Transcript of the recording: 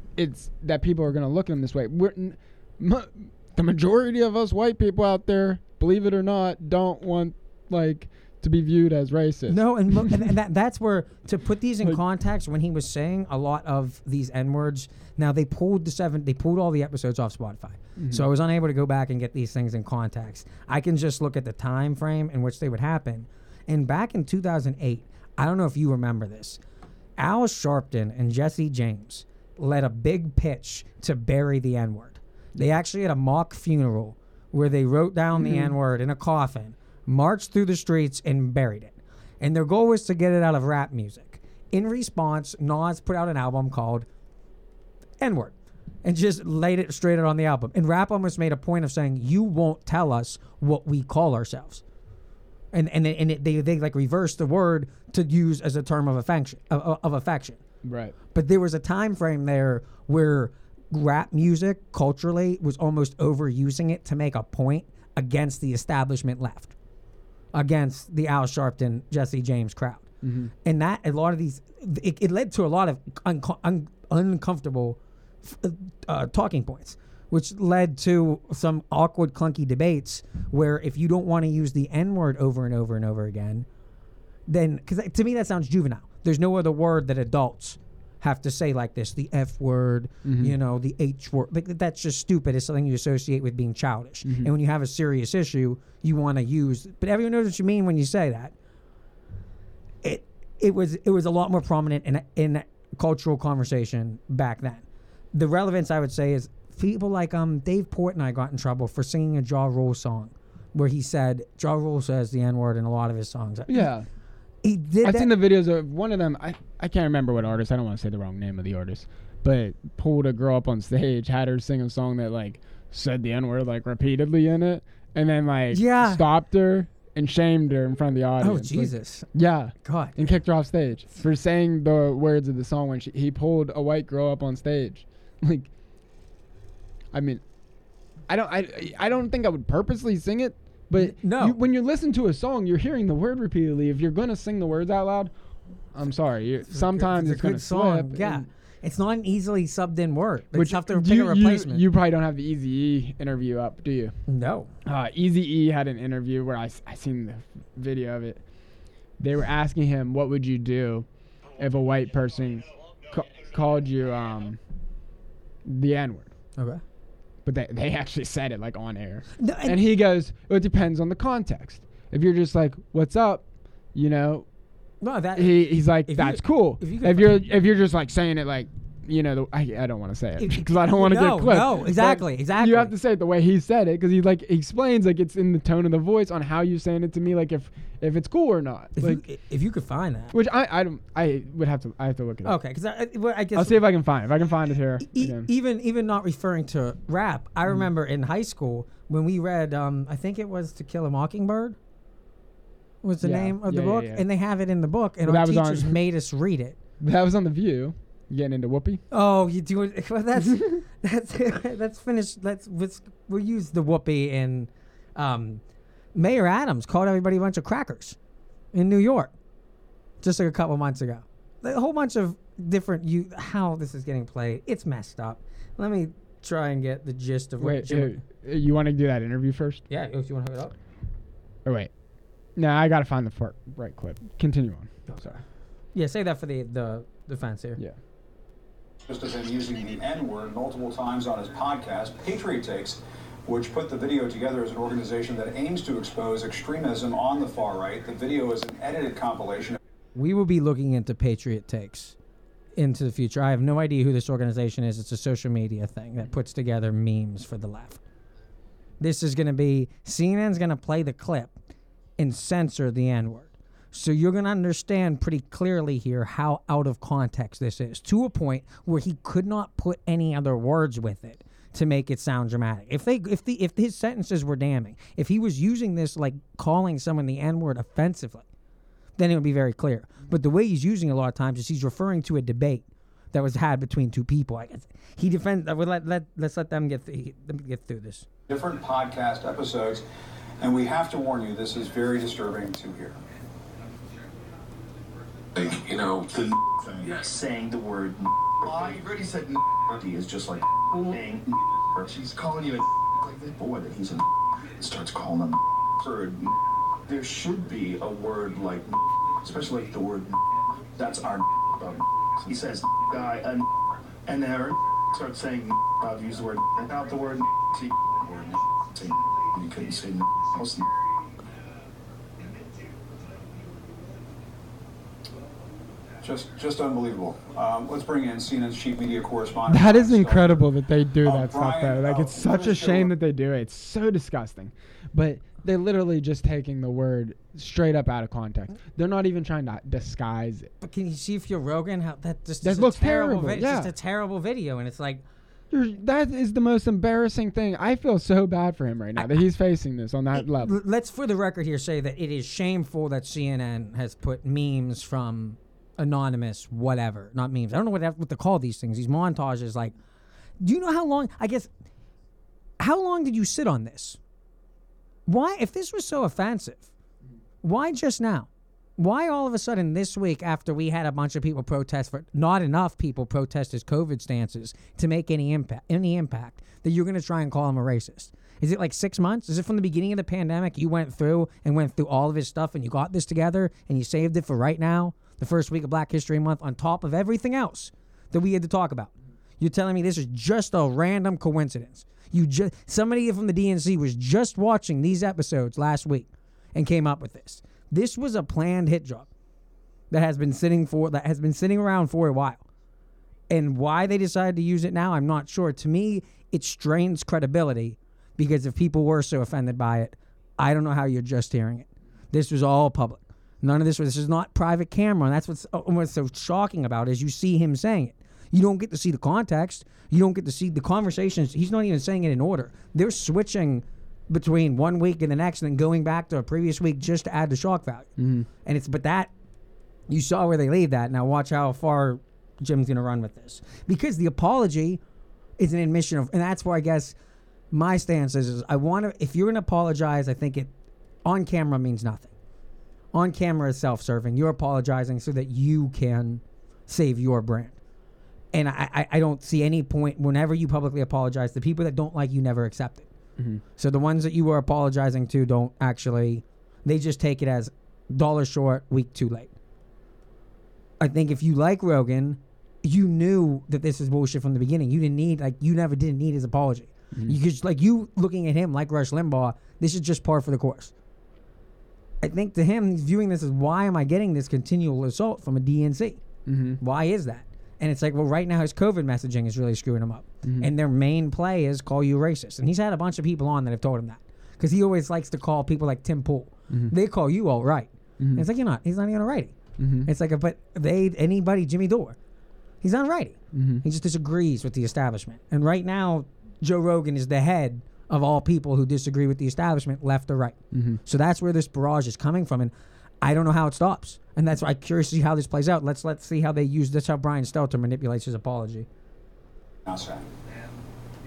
it's that people are gonna look at him this way. We're n- m- the majority of us white people out there, believe it or not, don't want like to be viewed as racist. No, and, mo- and, and that, that's where to put these in context. When he was saying a lot of these n words, now they pulled the seven, they pulled all the episodes off Spotify, so I was unable to go back and get these things in context. I can just look at the time frame in which they would happen. And back in 2008, I don't know if you remember this, Al Sharpton and Jesse James led a big pitch to bury the N word. They actually had a mock funeral where they wrote down the Mhm. N word in a coffin, marched through the streets, and buried it. and their goal was to get it out of rap music. In response, Nas put out an album called N Word and just laid it straight out on the album. And rap almost made a point of saying, "You won't tell us what we call ourselves." And and and it, they they like reversed the word to use as a term of affection of, of affection. Right. But there was a time frame there where rap music culturally was almost overusing it to make a point against the establishment left, against the Al Sharpton, Jesse James crowd. Mhm. And that, a lot of these, it, it led to a lot of unco- un, uncomfortable uh, talking points, which led to some awkward, clunky debates where if you don't want to use the N word over and over and over again, then because to me that sounds juvenile. There's no other word that adults have to say like this: the F word, Mhm. you know, the H word. Like that's just stupid. It's something you associate with being childish. Mhm. And when you have a serious issue, you want to use. But everyone knows what you mean when you say that. It it was it was a lot more prominent in in cultural conversation back then. The relevance I would say is people like um Dave Portnoy got in trouble for singing a Ja Rule song, where he said Ja Rule says the N word in a lot of his songs. Yeah. He did I've that- seen the videos of one of them. I, I can't remember what artist. I don't want to say the wrong name of the artist, but pulled a girl up on stage, had her sing a song that like said the n word like repeatedly in it, and then like Yeah. stopped her and shamed her in front of the oh, audience. Oh Jesus. yeah. God. And kicked her off stage for saying the words of the song when she he pulled a white girl up on stage. Like, I mean, I don't I I don't think I would purposely sing it, but no. you, when you listen to a song, you're hearing the word repeatedly. If you're gonna sing the words out loud, I'm sorry. You're, sometimes it's it's, a gonna good song. slip. Yeah. It's not an easily subbed in word. It's Which tough to pick you, a replacement. You, probably don't have the Easy E interview up, do you? No. Uh, Easy E had an interview where I, I seen the video of it. They were asking him, "What would you do if a white person ca- called you um, the N word?" Okay. But they, they actually said it like on air. No, and, and- he goes, "Well, "It depends on the context. If you're just like, what's up?" You know, No, that he he's like, if you- "That's cool." if you If, you are if you're just like saying it like, you know, the, I, I don't want to say it because I don't want to no, get clipped. no, but exactly, exactly. You have to say it the way he said it because he like explains like it's in the tone of the voice on how you saying it to me, like if if it's cool or not. If like, you if you could find that. which I I don't I would have to I have to look it up. Okay, because I, well, I guess I'll see if I can find it. If I can find it here. E- again. even even not referring to rap, I remember in high school when we read, um, I think it was To Kill a Mockingbird. Was the Yeah, name of yeah, the book, yeah. and they have it in the book, and But our was on- teachers made us read it. That was on the View. You getting into Whoopi? Oh, you do it? Well, that's that's let's finish. Let's let's we'll use the whoopee in. Um, Mayor Adams called everybody a bunch of crackers in New York, just like a couple months ago. A whole bunch of different you how this is getting played. It's messed up. Let me try and get the gist of what. Wait, Jim- uh, you want to do that interview first? yeah, if you want to hook it up. Or wait. No, I gotta find the fir- right clip. Continue on. Sorry. Yeah, say that for the the defense here. Yeah. Just have been using the N word multiple times on his podcast, Patriot Takes, which put the video together as an organization that aims to expose extremism on the far right. The video is an edited compilation. We will be looking into Patriot Takes into the future. I have no idea who this organization is. It's a social media thing that puts together memes for the left. This is going to be CNN's going to play the clip and censor the N word. So you're going to understand pretty clearly here how out of context this is to a point where he could not put any other words with it to make it sound dramatic. If they if the if his sentences were damning, if he was using this like calling someone the N word offensively, then it would be very clear. But the way he's using it a lot of times is he's referring to a debate that was had between two people. I guess he defends. I uh, would let let let's let them get th- let me get through this. different podcast episodes, and we have to warn you, this is very disturbing to hear. Like, you know, the thing. saying the word I already said is just like saying she's calling you a like this boy that he's a starts calling him third. There should be a word like especially the word that's our he says guy and and there starts saying I've used the word without the word see word say you couldn't say most Just, just unbelievable. Um, let's bring in CNN's chief media correspondent. That is incredible that they do Uh, that stuff Brian, though. Like uh, it's such a shame that they do it. It's so disgusting. But they're literally just taking the word straight up out of context. They're not even trying to disguise it. But can you see if you're Rogan how that just That is a looks terrible. terrible, vi- It's just a terrible video, and it's like that is the most embarrassing thing. I feel so bad for him right now that he's facing this on that level. Let's, for the record, here say that it is shameful that CNN has put memes from anonymous whatever, not memes. I don't know what what to call these things. These montages, like, do you know how long? I guess, how long did you sit on this? Why, if this was so offensive, why just now? Why all of a sudden this week after we had a bunch of people protest for not enough people protest his COVID stances to make any impact any impact that you're going to try and call him a racist? Is it like six months? Is it from the beginning of the pandemic you went through and went through all of his stuff and you got this together and you saved it for right now, the first week of Black History Month, on top of everything else that we had to talk about? You're telling me this is just a random coincidence? You just somebody from the DNC was just watching these episodes last week and came up with this. This was a planned hit job that has been sitting for that has been sitting around for a while. And why they decided to use it now, I'm not sure. To me, it strains credibility because if people were so offended by it, I don't know how you're just hearing it. This was all public. None of this. This is not private camera. And that's what's uh, what's so shocking about is you see him saying it. You don't get to see the context. You don't get to see the conversations. He's not even saying it in order. They're switching between one week and the next, and then going back to a previous week just to add the shock value. Mhm. And it's but that you saw where they leave that. Now watch how far Jim's going to run with this because the apology is an admission of, and that's where I guess my stance is: is I want to. If you're going to apologize, I think it on camera means nothing. On camera is self-serving. You're apologizing so that you can save your brand. And I, I, I don't see any point whenever you publicly apologize. The people that don't like you never accept it. Mhm. So the ones that you were apologizing to don't actually, they just take it as dollar short, week too late. I think if you like Rogan, you knew that this is bullshit from the beginning. You didn't need, like, you never didn't need his apology. You could, like, you looking at him like Rush Limbaugh, this is just par for the course. I think to him, he's viewing this as why am I getting this continual assault from a DNC? Mhm. Why is that? And it's like, well, right now his COVID messaging is really screwing him up. Mhm. And their main play is call you racist. And he's had a bunch of people on that have told him that. Because he always likes to call people like Tim Pool. Mhm. They call you all right. Mhm. It's like, you're not. He's not even a righty. Mhm. It's like, a, but they, anybody, Jimmy Dore, he's not a righty. Mhm. He just disagrees with the establishment. And right now, Joe Rogan is the head of all people who disagree with the establishment, left or right. Mhm. So that's where this barrage is coming from. And I don't know how it stops. And that's why I'm curious to see how this plays out. Let's let's see how they use that's how Brian Stelter manipulates his apology. Outside.